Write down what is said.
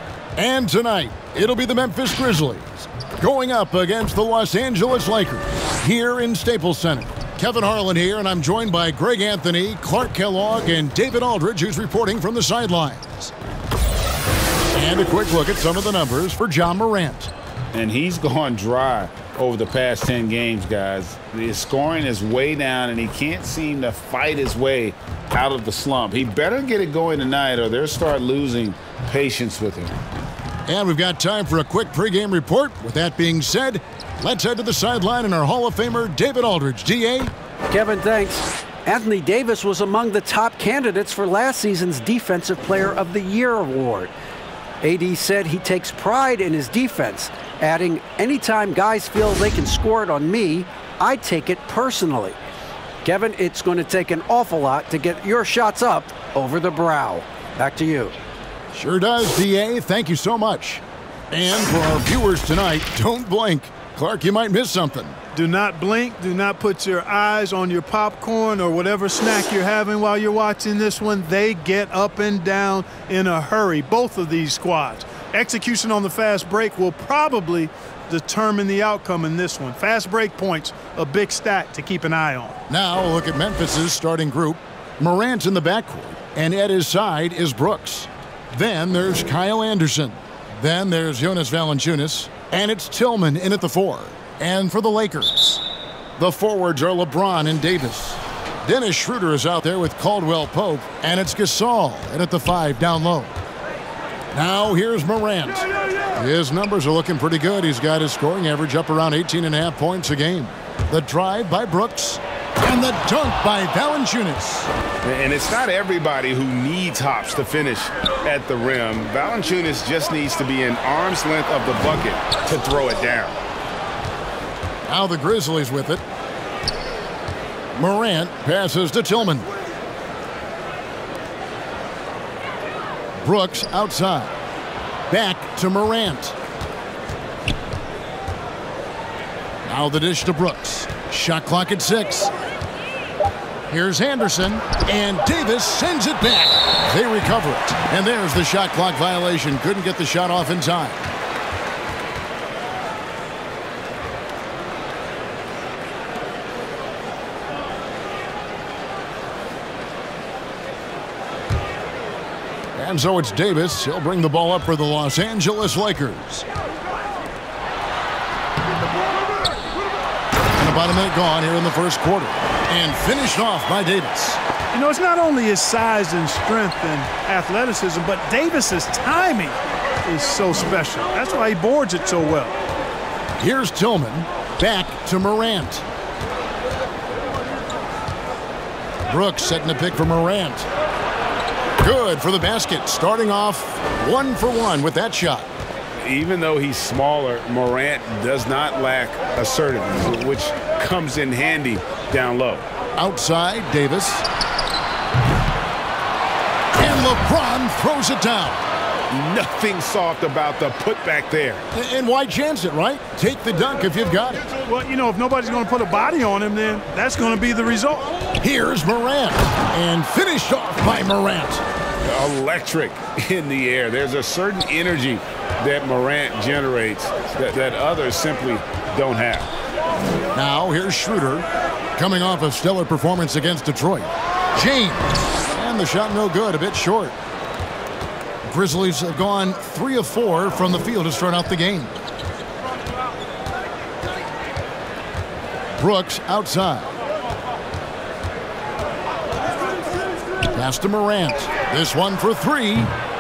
And tonight, it'll be the Memphis Grizzlies going up against the Los Angeles Lakers here in Staples Center. Kevin Harlan here, and I'm joined by Greg Anthony, Clark Kellogg, and David Aldridge, who's reporting from the sidelines. And a quick look at some of the numbers for Ja Morant. And he's gone dry over the past 10 games, guys. His scoring is way down, and he can't seem to fight his way out of the slump. He better get it going tonight, or they'll start losing patience with him. And we've got time for a quick pregame report. With that being said, let's head to the sideline and our Hall of Famer, David Aldridge. DA? Kevin, thanks. Anthony Davis was among the top candidates for last season's Defensive Player of the Year award. AD said he takes pride in his defense, adding, Anytime guys feel they can score it on me, I take it personally. Kevin, it's going to take an awful lot to get your shots up over the brow. Back to you. Sure does, DA. Thank you so much. And for our viewers tonight, don't blink. Clark, you might miss something. Do not blink. Do not put your eyes on your popcorn or whatever snack you're having while you're watching this one. They get up and down in a hurry, both of these squads. Execution on the fast break will probably determine the outcome in this one. Fast break points, a big stat to keep an eye on. Now look at Memphis's starting group. Morant's in the backcourt, and at his side is Brooks. Then there's Kyle Anderson. Then there's Jonas Valanciunas. And it's Tillman in at the four. And for the Lakers, the forwards are LeBron and Davis. Dennis Schroeder is out there with Caldwell Pope. And it's Gasol and at the five down low. Now here's Morant. His numbers are looking pretty good. He's got his scoring average up around 18 and a half points a game. The drive by Brooks. And the dunk by Valanciunas. And it's not everybody who needs hops to finish at the rim. Valanciunas just needs to be an arm's length of the bucket to throw it down. Now the Grizzlies with it. Morant passes to Tillman. Brooks outside. Back to Morant. Now the dish to Brooks. Shot clock at six. Here's Anderson, and Davis sends it back. They recover it. And there's the shot clock violation. Couldn't get the shot off in time. And so it's Davis. He'll bring the ball up for the Los Angeles Lakers. And about a minute gone here in the first quarter. And finished off by Davis. You know, it's not only his size and strength and athleticism, but Davis's timing is so special. That's why he boards it so well. Here's Tillman. Back to Morant. Brooks setting the pick for Morant. Good for the basket. Starting off one for one with that shot. Even though he's smaller, Morant does not lack assertiveness, which comes in handy down low. Outside, Davis. And LeBron throws it down. Nothing soft about the putback there. And why chance it, right? Take the dunk if you've got it. Well, you know, if nobody's going to put a body on him, then that's going to be the result. Here's Morant. And finished off by Morant. Electric in the air. There's a certain energy that Morant generates that, that others simply don't have. Now here's Schroeder coming off a stellar performance against Detroit. James. And the shot no good, a bit short. Grizzlies have gone three of four from the field to start out the game. Brooks outside. Pass to Morant. This one for three.